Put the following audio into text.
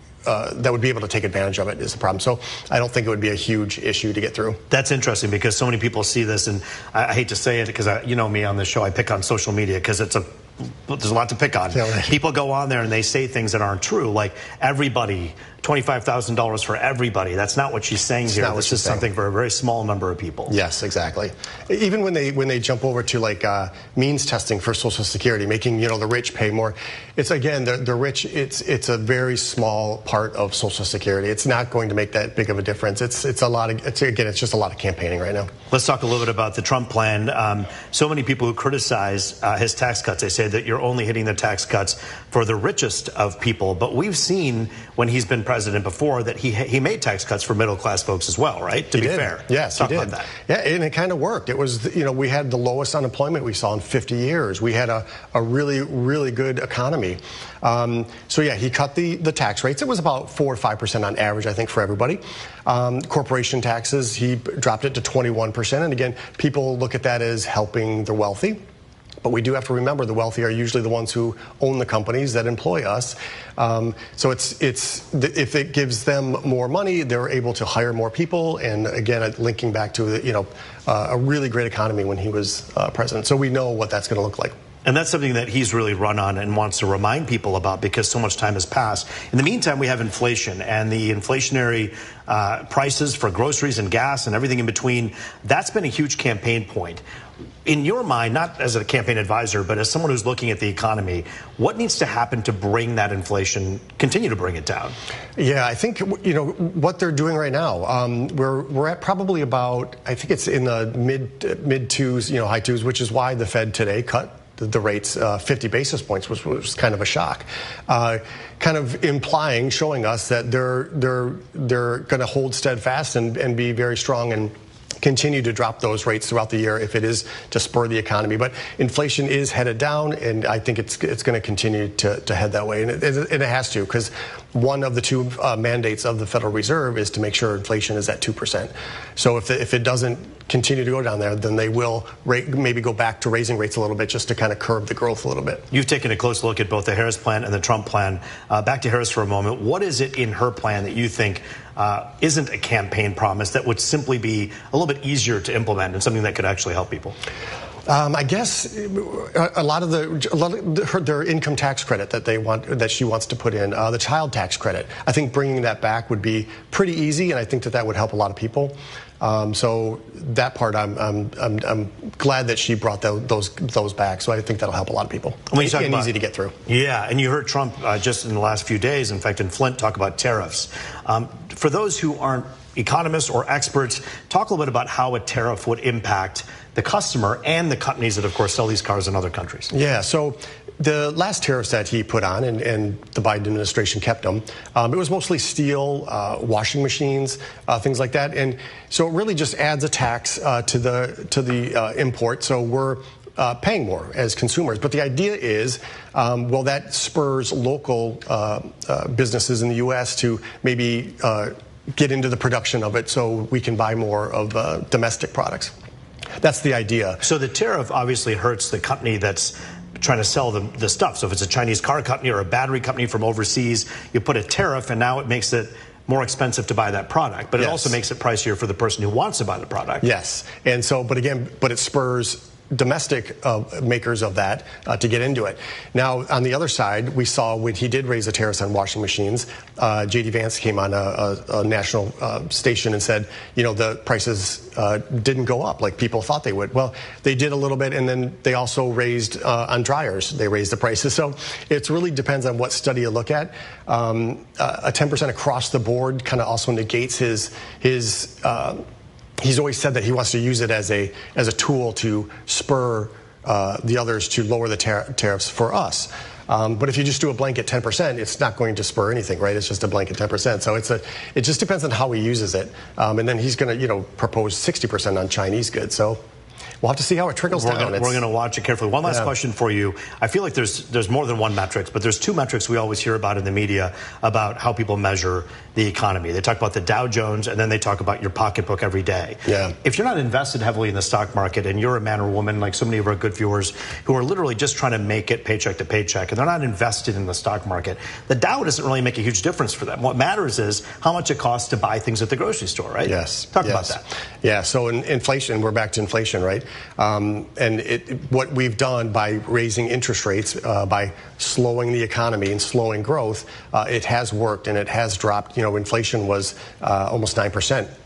Uh, that would be able to take advantage of it is the problem. So I don't think it would be a huge issue to get through. That's interesting because so many people see this, and I, I hate to say it because you know me on this show, I pick on social media because it's a there's a lot to pick on. People go on there and they say things that aren't true, like everybody, $25,000 for everybody. That's not what she's saying it's here. This is something for a very small number of people. Yes, exactly. Even when they when they jump over to like uh, means testing for Social Security, making you know the rich pay more, it's again the, the rich. It's it's a very small part of Social Security. It's not going to make that big of a difference. It's it's a lot of it's again it's just a lot of campaigning right now. Let's talk a little bit about the Trump plan. Um, so many people who criticize uh, his tax cuts, they say that you're only hitting the tax cuts for the richest of people. But we've seen when he's been president before that he he made tax cuts for middle class folks as well, right? To he be did. fair, yes, talk he did. That. Yeah, and it kind of worked. It was you know we had the lowest unemployment we saw in 50 years. We had a, a really really good economy. Um, so yeah, he cut the the tax rates. It was about four or five percent on average, I think, for everybody. Um, corporation taxes, he dropped it to 21 percent. And again, people look at that as helping the wealthy. But we do have to remember the wealthy are usually the ones who own the companies that employ us. Um, so it's it's if it gives them more money, they're able to hire more people. And again, linking back to you know uh, a really great economy when he was uh, president. So we know what that's going to look like. And that's something that he's really run on and wants to remind people about because so much time has passed. In the meantime, we have inflation and the inflationary uh, prices for groceries and gas and everything in between. That's been a huge campaign point. In your mind, not as a campaign advisor, but as someone who's looking at the economy, what needs to happen to bring that inflation, continue to bring it down? Yeah, I think you know what they're doing right now. Um, we're we're at probably about I think it's in the mid mid twos, you know, high twos, which is why the Fed today cut the, rates uh, 50 basis points, which was kind of a shock. Uh, kind of implying, showing us that they're they're they're going to hold steadfast and, and be very strong and continue to drop those rates throughout the year if it is to spur the economy. But inflation is headed down, and I think it's it's going to continue to, to head that way, and it, and it has to because one of the two uh, mandates of the Federal Reserve is to make sure inflation is at two percent. So if the, if it doesn't continue to go down there, then they will rate, maybe go back to raising rates a little bit just to kind of curb the growth a little bit. You've taken a close look at both the Harris plan and the Trump plan. Uh, back to Harris for a moment. What is it in her plan that you think uh, isn't a campaign promise that would simply be a little bit easier to implement and something that could actually help people? Um, I guess a lot of the a lot of her, their income tax credit that they want that she wants to put in uh, the child tax credit. I think bringing that back would be pretty easy, and I think that that would help a lot of people. Um, so that part, I'm, I'm, I'm, I'm, glad that she brought the, those those back. So I think that'll help a lot of people. When you talk and about, easy to get through. Yeah, and you heard Trump uh, just in the last few days, in fact, in Flint, talk about tariffs. Um, for those who aren't economists or experts, talk a little bit about how a tariff would impact the customer and the companies that, of course, sell these cars in other countries. Yeah, so the last tariffs that he put on, and, and the Biden administration kept them, um, it was mostly steel, uh, washing machines, uh, things like that, and so it really just adds a tax uh, to the to the uh, import. So we're uh, paying more as consumers. But the idea is, um, well, that spurs local uh, businesses in the U.S. to maybe get into the production of it, so we can buy more of uh, domestic products. That's the idea. So the tariff obviously hurts the company that's trying to sell the, the stuff. So if it's a Chinese car company or a battery company from overseas, you put a tariff and now it makes it more expensive to buy that product. But it also makes it pricier for the person who wants to buy the product. Yes. And so, but again, but it spurs domestic uh, makers of that uh, to get into it. Now, on the other side, we saw when he did raise the tariffs on washing machines, uh, J.D. Vance came on a, a, a national uh, station and said, you know, the prices uh, didn't go up like people thought they would. Well, they did a little bit, and then they also raised uh, on dryers. They raised the prices. So it really depends on what study you look at. Um, a 10% across the board kind of also negates his his he's always said that he wants to use it as a as a tool to spur uh, the others to lower the tar- tariffs for us. Um, but if you just do a blanket 10%, it's not going to spur anything, right? It's just a blanket 10%. So it's a, it just depends on how he uses it. Um, and then he's going to, you know, propose 60% on Chinese goods. So we'll have to see how it trickles we're down. Gonna, we're going to watch it carefully. One last yeah. question for you. I feel like there's there's more than one metrics, but there's two metrics we always hear about in the media about how people measure the economy. They talk about the Dow Jones, and then they talk about your pocketbook every day. Yeah. If you're not invested heavily in the stock market, and you're a man or woman like so many of our good viewers who are literally just trying to make it paycheck to paycheck, and they're not invested in the stock market, the Dow doesn't really make a huge difference for them. What matters is how much it costs to buy things at the grocery store, right? Yes. Talk yes. about that. Yeah. So in inflation, we're back to inflation, right? Um, and it, what we've done by raising interest rates, uh, by slowing the economy and slowing growth, uh, it has worked and it has dropped. You know, inflation was uh, almost nine percent